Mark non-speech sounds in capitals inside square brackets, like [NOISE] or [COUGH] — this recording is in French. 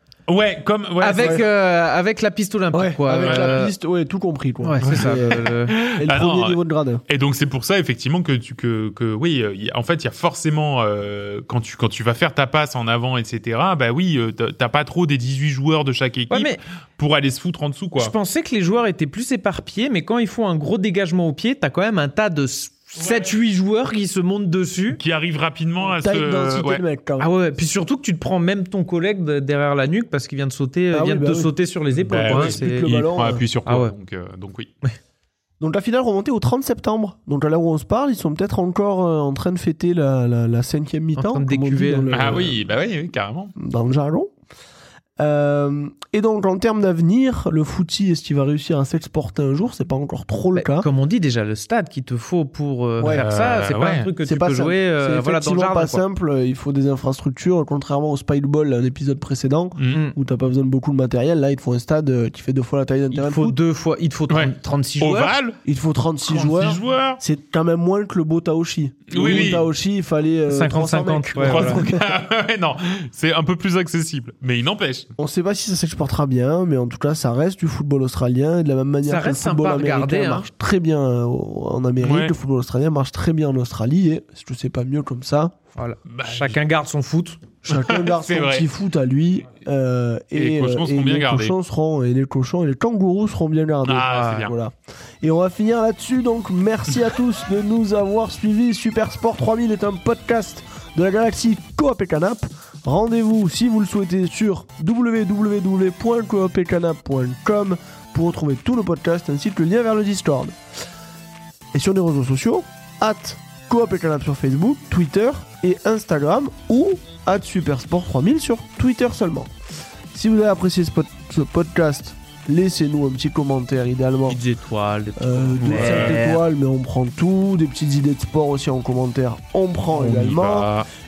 Ouais, comme ouais, avec, ouais. euh, avec la piste olympique. Ouais, quoi. avec Euh, la piste, ouais, tout compris quoi. Ouais, [LAUGHS] c'est ça. Et, euh, le- et le Ah non, premier ouais. niveau de grade. Et donc c'est pour ça effectivement que tu que, que oui euh, y- en fait il y a forcément euh, quand tu quand tu vas faire ta passe en avant etc bah oui euh, t'as- t'as pas trop des 18 joueurs de chaque équipe Ouais, mais pour aller se foutre en dessous quoi. Je pensais que les joueurs étaient plus éparpillés, mais quand ils font un gros dégagement au pied, t'as quand même un tas de 7-8 joueurs qui se montent dessus. Qui arrive rapidement à Taille se densité ouais. de mec quand même. Ah ouais, puis surtout que tu te prends même ton collègue de- derrière la nuque parce qu'il vient de sauter, euh, Ah vient oui, de bah te oui. sauter sur les épaules. Bah quoi, oui, hein, c'est- le il ballon, prend euh. appui sur toi Ah ouais. donc euh, donc oui. Donc la finale remontée au 30 septembre. Donc à l'heure où on se parle, ils sont peut-être encore euh, en train de fêter la, la, la cinquième mi-temps. train de comme on dit décuver, dans le- Ah oui bah oui, oui, carrément. Dans le jargon. Euh, et donc en termes d'avenir, le footy, est-ce qu'il va réussir à s'exporter un jour C'est pas encore trop le Bah, cas. comme on dit déjà, le stade qu'il te faut pour euh, Ouais. faire ça, c'est Euh, pas ouais. un truc que C'est tu pas peux simple. jouer euh, c'est voilà, dans le effectivement jardin. pas quoi. simple. euh, Il faut des infrastructures, contrairement au Spikeball, un épisode précédent Mm. Mm. où t'as pas besoin de beaucoup de matériel. Là, il te faut un stade euh, qui fait deux fois la taille d'un terrain Il de faut foot. deux fois, il te faut trente- Ouais. 36 joueurs. Ovale Il te faut 36, 36 joueurs. joueurs, C'est quand même moins que le beau Taoshi. le Oui, beau oui. Taoshi, il fallait euh, 300 mecs. 50-50. ouais, 300. voilà. [LAUGHS] Ah, Ouais, non c'est un peu plus accessible mais il n'empêche. On sait pas si ça s'exportera bien, mais en tout cas, ça reste du football australien. Et de la même manière Ça que le reste sympa football à américain regarder, hein. marche très bien euh, au- en Amérique, Ouais. le football australien marche très bien en Australie. Et si tu sais pas mieux comme ça, Voilà. Bah, Chacun garde son foot. chacun garde son [LAUGHS] C'est vrai. petit foot à lui. euh, Et les et, euh, cochons seront et bien les gardés. cochons seront- et les cochons et les kangourous seront bien gardés. Ah, c'est bien. Voilà. Et on va finir là-dessus. Donc, merci à tous de nous avoir suivis. Super Sport 3000 est un podcast de la galaxie Coop et Canap. Rendez-vous, si vous le souhaitez, sur www.coopetcanap.com pour retrouver tout le podcast ainsi que le lien vers le Discord. Et sur les réseaux sociaux, at Coop et Canap sur Facebook, Twitter et Instagram ou at Supersport 3000 sur Twitter seulement. Si vous avez apprécié ce, pod- ce podcast, laissez-nous un petit commentaire idéalement. Petites étoiles, des petits Euh, deux, commentaires. cinq étoiles, mais on prend tout. Des petites idées de sport aussi en commentaire, on prend on y également. va.